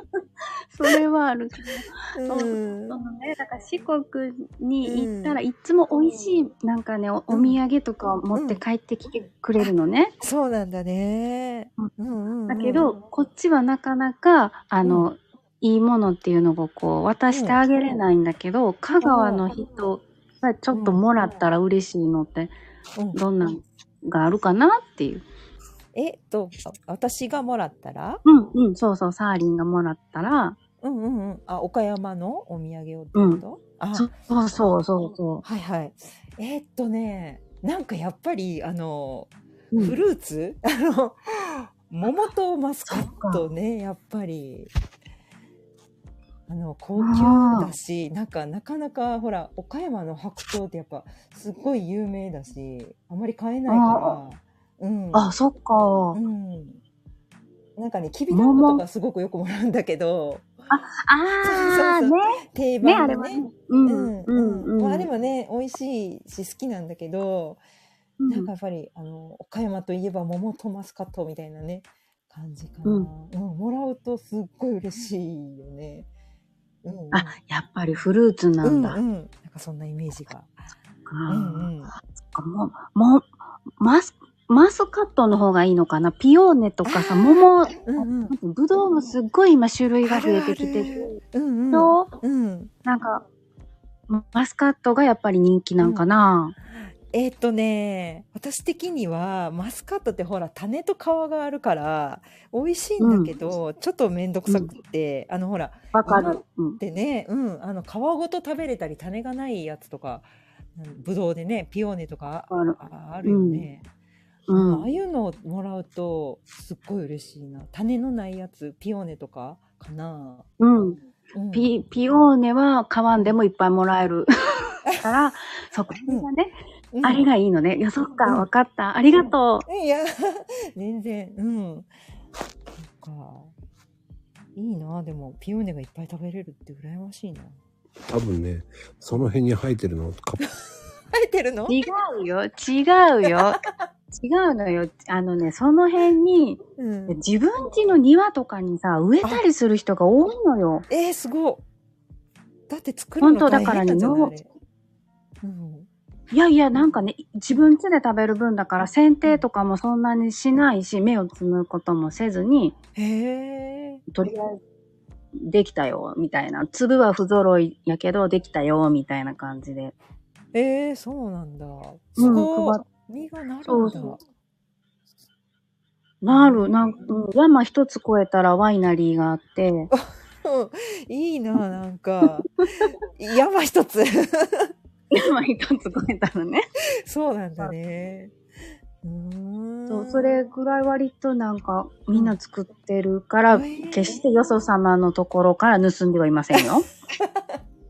それはあるけど、うんそ。の ね、だから四国に行ったらいつも美味しい、なんかね、おお土産とかを持って帰ってきてくれるのね。そうなんだね。うんうんうんだけど、、こっちはなかなか、あの、いいものっていうのをこう渡してあげれないんだけど、香川の人がちょっともらったら嬉しいのって、うんどんなんがあるかなっていう。えっと、あ私がもらったらうんうん、そうそう、サーリンがもらったら、うんうんうん。あ、岡山のお土産をってこと、あ、そそうそうそうそはいはい。えーっとね、なんかやっぱり、あの、う。うんフルーツ、 あの、桃とマスカッそトね、やっぱり。あの、高級だし、なんか、なかなか、ほら、岡山の白桃ってやっぱ、すっごい有名だし、あまり買えないから。うん。あ、そっかう。ん。なんかね、きびだんごとかすごくよくもらうんだけど、ああ、そうそうね。定ね、あ番れのはね。ね。ううんん、ううん、ん、うん。まあ、あれもね美味しいし好きなんだけど、うんなんかやっぱりあの岡山といえば桃とマスカットみたいなね感じかな、ううんもらうとすっごい嬉しいよね、うんうん、あ、やっぱりフルーツなんだ。うんうん、なんかそんなイメージが、うんうんうん、もう、もう、マス、マスカットの方がいいのかなピオーネとかさ、桃、うんうんぶどうもすっごい今種類が増えてきてあるあるうんうんと、うんなんか、マスカットがやっぱり人気なんかな、えーっとね私的にはマスカットってほら種と皮があるから美味しいんだけど、ちょっと面倒くさくって、あのほらわかうんる。うん。でね、うん、あの皮ごと食べれたり種がないやつとか、うんぶどうでねピオーネとかわかる。ああるよね、うあんあ。いうのをもらうとすっごい嬉しいな種のないやつピオーネとかかな、うん。うん、ピピオーネは買わんでもいっぱいもらえるから、そこがね、うんあれがいいのね。いや、そっか、わかった。ありがといや 全然うんそっかいいなでもピオーネがいっぱい食べれるって羨ましいな多分ね、その辺に生えてるの、カッ生えてるのう。違うよ、違うよ。違うのよ。あのね、その辺に、うん自分家の庭とかにさ、植えたりする人が多いのよ。えー、すごいだって作るの本当大だか変らなねんじゃない農あれうんいやいや、なんかね、自分家で食べる分だから、剪定とかもそんなにしないし、目をつむることもせずに、へえ。とりあえず、できたよ、みたいな。粒は不揃いやけど、できたよ、みたいな感じで。えー、そうなんだ。すごい配っ。実がなるんだ。そうそなる、なんか、うん山一つ越えたらワイナリーがあって、うんいいな、なんか。 山一つ。 山一つ越えたらね。そうなんだね。うーん。そう、それぐらい割となんか、みんな作ってるから、えー決してよそ様のところから盗んではいません よ。